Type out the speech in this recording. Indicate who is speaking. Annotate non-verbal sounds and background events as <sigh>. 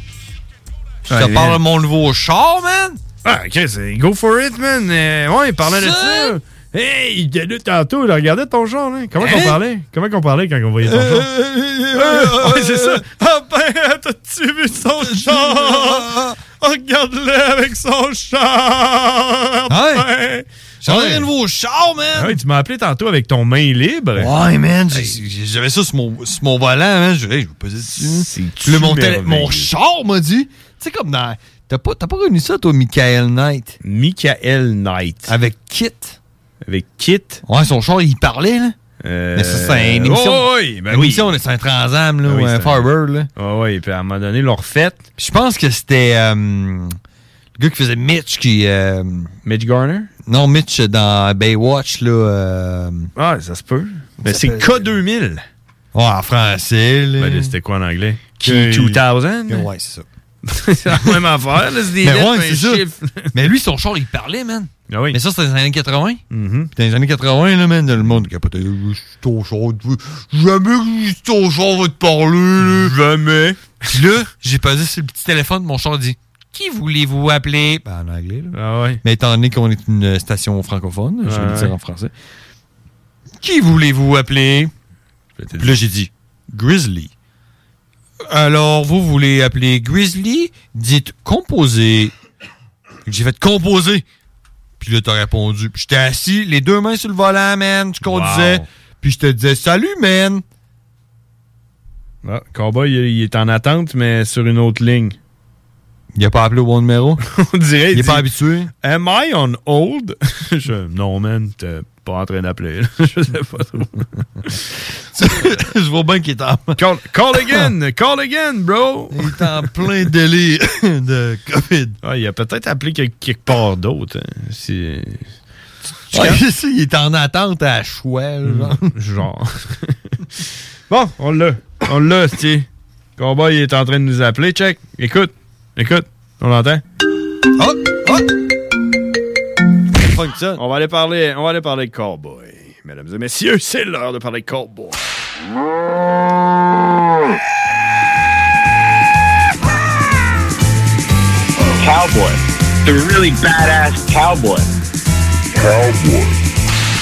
Speaker 1: Je te parle de mon nouveau char, man!
Speaker 2: Ah, ok, c'est go for it, man! Euh, ouais, il parlait de ça! Hey, il y a deux tantôt, il regardait ton genre, là. Comment
Speaker 1: Hein?
Speaker 2: qu'on parlait? Comment qu'on parlait quand on voyait ton genre?
Speaker 1: Euh,
Speaker 2: ouais, c'est ça!
Speaker 1: Ah ben, t'as-tu vu <laughs> son char? Regarde-le avec son char! Ouais! J'en ai un nouveau char, man!
Speaker 2: Ouais, Ah tu m'as appelé tantôt avec ton main libre.
Speaker 1: Ouais, man, j'ai- j'ai- j'avais ça sur mon, sur mon volant, man. Je, hey, je vais poser dessus.
Speaker 2: tu
Speaker 1: Le mon, télé-
Speaker 2: merveilleux.
Speaker 1: mon char m'a dit. Tu sais, comme dans. T'as pas, t'as pas connu ça, toi, Michael Knight?
Speaker 2: Michael Knight.
Speaker 1: Avec Kit.
Speaker 2: Avec Kit? Euh,
Speaker 1: Ouais, son char, il parlait, là. Mais ça, c'est une émission.
Speaker 2: Oh, oui, ben
Speaker 1: une
Speaker 2: oui.
Speaker 1: émission, là, c'est un Transam, là,
Speaker 2: Ah oui,
Speaker 1: ou
Speaker 2: c'est
Speaker 1: un
Speaker 2: un-
Speaker 1: Firebird, là.
Speaker 2: Ah oui, puis à un moment donné, leur fête.
Speaker 1: Je pense que c'était euh, le gars qui faisait Mitch qui. euh,
Speaker 2: Mitch Garner?
Speaker 1: Non, Mitch euh, dans Baywatch, là. euh,
Speaker 2: Ah, ça se peut. Mais c'est
Speaker 1: s'appelle-
Speaker 2: K2000.
Speaker 1: Ouais, en français, là.
Speaker 2: Ben, là, c'était quoi en anglais?
Speaker 1: Que-
Speaker 2: Q2000?
Speaker 1: Ouais, c'est ça.
Speaker 2: <laughs> c'est la même affaire, là. C'est des
Speaker 1: Mais
Speaker 2: lettres,
Speaker 1: ouais,
Speaker 2: un
Speaker 1: c'est ça.
Speaker 2: chiffre.
Speaker 1: Mais lui, son char, il parlait, man.
Speaker 2: Ah oui.
Speaker 1: Mais ça, c'était dans les années 80.
Speaker 2: Mhm.
Speaker 1: Puis dans les années 80, là, man, le monde capotait. Euh, C'est ton char, tu veux- jamais que c'est ton char va te parler, là.
Speaker 2: Jamais.
Speaker 1: Puis là, j'ai posé sur le petit téléphone, mon char dit Qui voulez-vous appeler Ben, en anglais, là.
Speaker 2: Ah ouais.
Speaker 1: Mais étant donné qu'on est une euh, station francophone, je vais le
Speaker 2: Ouais.
Speaker 1: dire en français. Qui voulez-vous appeler Puis là, j'ai dit Grizzly. Alors, vous voulez appeler Grizzly Dites composé. J'ai fait composer. Puis là, t'as répondu. Puis j'étais assis, les deux mains sur le volant, man. Je conduisais.
Speaker 2: Wow.
Speaker 1: Puis je te disais Salut, man.
Speaker 2: Ah, Cowboy, il, il est en attente, mais sur une autre ligne.
Speaker 1: Il a pas appelé au bon numéro?
Speaker 2: <laughs> On dirait.
Speaker 1: Il est
Speaker 2: dit,
Speaker 1: pas habitué.
Speaker 2: Am I on hold? <laughs> Je- non, man, t'es pas en train d'appeler. <laughs> là. Je sais pas trop.
Speaker 1: <laughs> je vois bien qu'il est en...
Speaker 2: <laughs> Call, call again! Call again, bro!
Speaker 1: Il est en plein délire <laughs> de COVID.
Speaker 2: Ah, il a peut-être appelé quel- quelque part d'autre. hein. Si-
Speaker 1: Ouais, je sais, <laughs> il est en attente à choix, genre.
Speaker 2: Genre. <laughs> bon, on l'a. On l'a, c'est. Cowboy il est en train de nous appeler. Check. Écoute. Écoute. On l'entend.
Speaker 1: Hop, hop.
Speaker 2: On va aller parler. On va aller parler de Cowboy. Mesdames et messieurs, c'est l'heure de parler de Cowboy.
Speaker 3: Cowboy. The really badass cowboy. Cowboy.